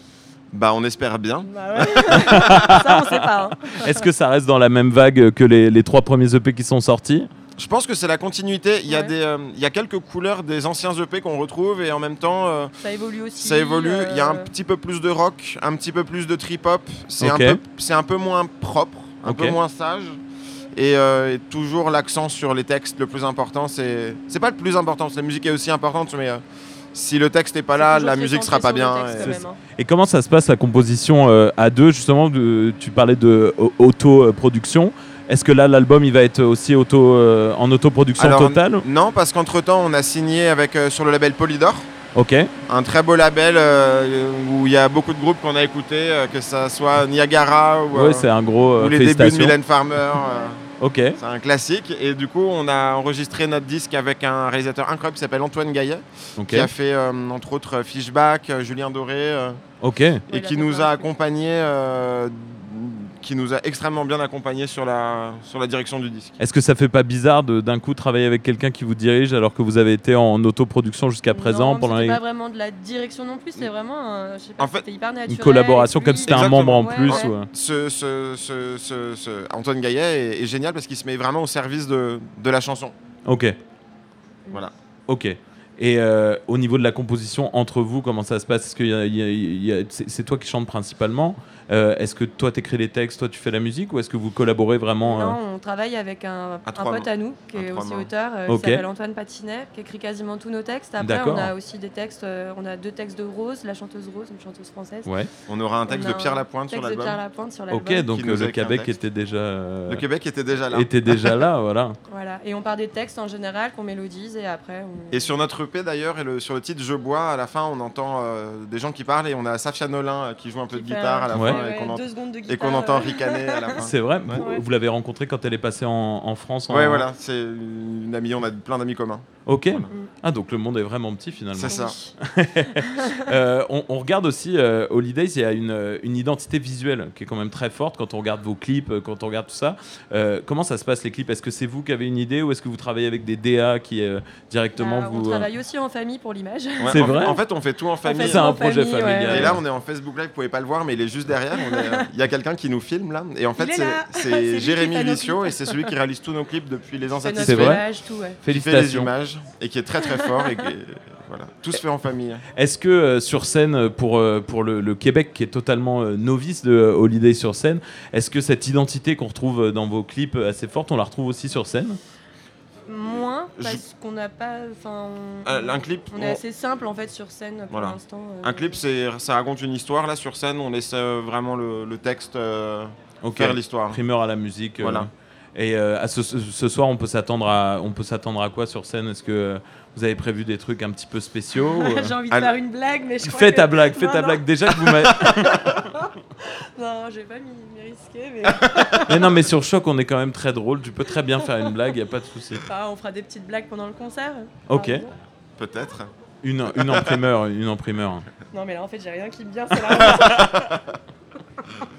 Bah on espère bien. Bah ouais. ça, on sait pas. hein. Est-ce que ça reste dans la même vague que les, les trois premiers EP qui sont sortis Je pense que c'est la continuité. Il y, a Ouais. des, euh, il y a quelques couleurs des anciens EP qu'on retrouve et en même temps euh, Ça évolue aussi. Ça évolue, il y a un euh, petit peu plus de rock, un petit peu plus de trip-hop, c'est Ok. un, peu- c'est un peu moins propre, un Ok. peu moins sage, et, euh, et toujours l'accent sur les textes, le plus important, c'est... C'est pas le plus important, parce que la musique est aussi importante, mais euh, si le texte n'est pas c'est Ah là, toujours la très musique centré sera pas sur le bien. texte, et- quand même, hein. Et comment ça se passe la composition euh, à deux Justement, de- tu parlais de au- auto-production. Est-ce que là, l'album, il va être aussi auto, euh, en autoproduction Alors, totale Non, parce qu'entre-temps, on a signé avec, euh, sur le label Polydor, Ok. un très beau label euh, où il y a beaucoup de groupes qu'on a écoutés, euh, que ça soit Niagara ou, Ouais, euh, c'est un gros. ou euh, les débuts de félicitations. Mylène Farmer. euh, Ok. C'est un classique et du coup on a enregistré notre disque avec un réalisateur incroyable qui s'appelle Antoine Gaillet Ok. qui a fait euh, entre autres euh, Fishback, euh, Julien Doré euh, Ok. Oui, la et qui nous a copain. accompagnés, euh, qui nous a extrêmement bien accompagnés sur la, sur la direction du disque. Est-ce que ça fait pas bizarre de d'un coup travailler avec quelqu'un qui vous dirige alors que vous avez été en autoproduction jusqu'à présent non, pendant c'était les- pas vraiment de la direction non plus, c'est vraiment euh, je sais pas, En fait, c'était hyper naturel. une collaboration et comme fluide. si c'était un Exactement. membre en Ouais, plus ouais. ou, euh, Ce, ce- ce- ce- ce- Antoine Gaillet est, est génial parce qu'il se met vraiment au service de, de la chanson. Ok. Voilà. Ok. Et euh, au niveau de la composition entre vous, comment ça se passe Est-ce que y a- y a- y a- c'est c'est toi qui chantes principalement Euh, Est-ce que toi t'écris les textes, toi tu fais la musique, ou est-ce que vous collaborez vraiment euh, Non, on travaille avec un, un trois pote mains. à nous qui À est trois aussi mains. auteur, euh, Ok. qui s'appelle Antoine Patinet, qui écrit quasiment tous nos textes. Après, D'accord. on a aussi des textes, euh, on a deux textes de Rose, la chanteuse Rose, une chanteuse française. Ouais. On aura un texte On a de Pierre un Lapointe sur Texte de l'album. Pierre Lapointe sur l'album. Ok, donc Qui nous euh, a le écrit un Québec texte. était déjà euh, Le Québec était déjà là. était déjà là, voilà. Voilà. Et on part des textes en général qu'on mélodise et après on. Et sur notre EP d'ailleurs, et le- sur le titre Je bois, à la fin on entend euh, des gens qui parlent et on a Safia Nolin euh, qui joue un peu de Qui fait guitare à la un- Ouais. fin et Ouais, qu'on ent- deux secondes de et guitare, qu'on entend euh, ricaner à la fin. C'est vrai, Ouais. vous, vous l'avez rencontrée quand elle est passée en, en France en- Ouais, voilà, c'est une amie, on a plein d'amis communs. Ok. Voilà. Ah, donc le monde est vraiment petit finalement. C'est ça. Euh, on, on regarde aussi euh, Holidays, il y a une, euh, une identité visuelle qui est quand même très forte quand on regarde vos clips, euh, quand on regarde tout ça. Euh, comment ça se passe les clips Est-ce que c'est vous qui avez une idée ou est-ce que vous travaillez avec des DA qui euh, directement Ah, vous. On euh, travaille aussi en famille pour l'image. Ouais, C'est en- vrai En fait, on fait tout en famille. fait C'est en un projet famille, ouais. familial. Et là, on est en Facebook Live, vous pouvez pas le voir, mais il est juste derrière. on est, euh, Il y a quelqu'un qui nous filme là. Et en fait, Il est c'est- là. C'est lui c'est qui Jérémy fait nos Vissio clips. et c'est celui qui réalise tous nos clips depuis Les C'est Insatisfaits. C'est notre vrai image, tout. ouais. Qui fait les Félicitations. images et qui est très très fort. et qui- voilà, tout se fait en famille. Est-ce que euh, sur scène, euh, pour, euh, pour le, le Québec qui est totalement euh, novice de euh, Holiday sur scène, est-ce que cette identité qu'on retrouve euh, dans vos clips euh, assez forte, on la retrouve aussi sur scène Moins Je- parce qu'on n'a pas. Enfin. on- Euh, un clip, On on- est assez simple en fait sur scène pour Voilà. l'instant. euh. Un clip, c'est, ça raconte une histoire. Là, sur scène, on laisse euh, vraiment le, le texte euh, Ok. faire l'histoire. primeur à la musique. euh, Voilà. Et euh, à ce, ce soir, on peut s'attendre à, on peut s'attendre à quoi sur scène Est-ce que euh, vous avez prévu des trucs un petit peu spéciaux ou, euh J'ai envie de Alors- faire une blague, mais je crois Fais que- ta blague, fais Non, ta non. blague. Déjà que vous m'avez- Non, je vais pas m'y m'y risquer, mais mais non, mais sur choc, on est quand même très drôle. Tu peux très bien faire une blague, y a pas de souci. enfin, on fera des petites blagues pendant le concert. Ok. Par exemple. Peut-être. Une, une en primeur, une en primeur. Non, mais là en fait, j'ai rien qui me vient, c'est la honte.